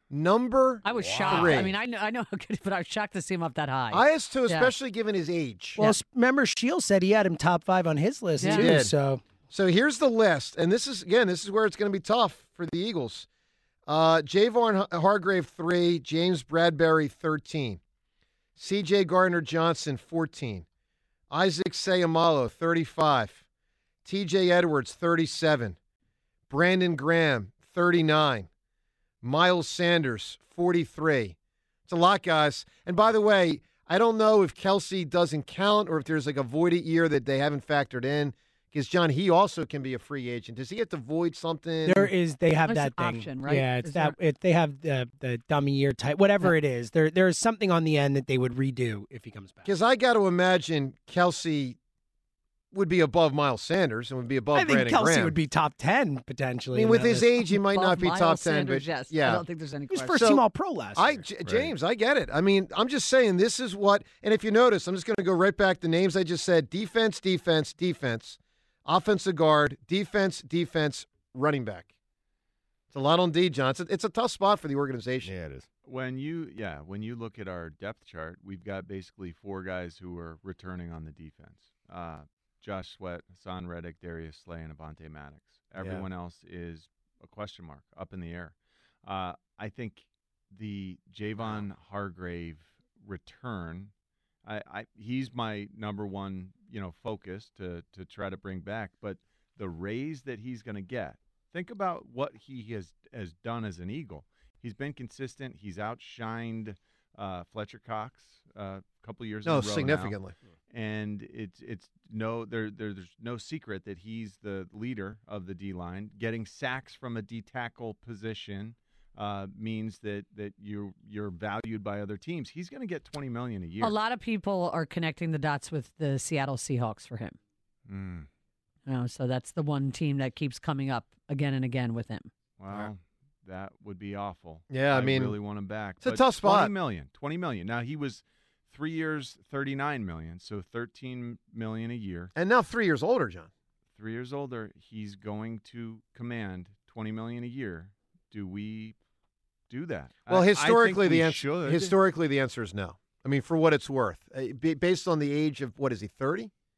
Number I was shocked. Three. I mean, I know, I know how good, but I was shocked to see him up that high. I as to Yeah. especially given his age. Well, s- remember, Shield said he had him top five on his list, Yeah. too. He did. So So here's the list, and this is again, this is where it's going to be tough for the Eagles. Uh, Javon Hargrave three, James Bradbury thirteen, C.J. Gardner Johnson fourteen, Isaac Sayamalo thirty-five, T.J. Edwards thirty-seven, Brandon Graham thirty-nine, Miles Sanders forty-three. It's a lot, guys. And by the way, I don't know if Kelsey doesn't count or if there's like a voided year that they haven't factored in. Because John, he also can be a free agent. Does he have to void something? there is, they have There's that an thing. option, right? Yeah, it's Is that, it, they have the, the dummy year type, whatever it is. There, There's something on the end that they would redo if he comes back. Because I got to imagine Kelsey would be above Miles Sanders and would be above I think Brandon Kelsey Graham. would be top 10 potentially. I mean, in with that his list. age, he might Above not be Miles top ten, Sanders, but yes. I yeah, don't think there's any He was question. first So, team All Pro last I year. J- James, I get it. I mean, I'm just saying this is what. And if you notice, I'm just going to go right back the names I just said: defense, defense, defense, offensive guard, defense, defense, running back. It's a lot on D, Johnson. It's a tough spot for the organization. Yeah, it is. When you yeah, when you look at our depth chart, we've got basically four guys who are returning on the defense. Uh, Josh Sweat, Hassan Reddick, Darius Slay, and Avante Maddox. Everyone else is a question mark up in the air. Uh, I think the Javon Hargrave return. I, I he's my number one, you know, focus to to try to bring back. But the raise that he's going to get. Think about what he has has done as an Eagle. He's been consistent. He's outshined uh, Fletcher Cox uh, a couple years. in a No, row now. significantly. Hmm. And it's it's no there, there there's no secret that he's the leader of the D line. Getting sacks from a D tackle position uh, means that that you you're valued by other teams. He's going to get twenty million a year. A lot of people are connecting the dots with the Seattle Seahawks for him. Mm, You know, so that's the one team that keeps coming up again and again with him. wow. That would be awful. Yeah, I mean, really want him back. it's a but tough spot. 20 million, 20 million. Now he was three years, 39 million, so 13 million a year, And now three years older, John. three years older, he's going to command twenty million a year. Do we do that? I- Well, I think historically, we the answer should. historically the answer is no. I mean, for what it's worth, Uh, ba- based on the age of what is he thirty?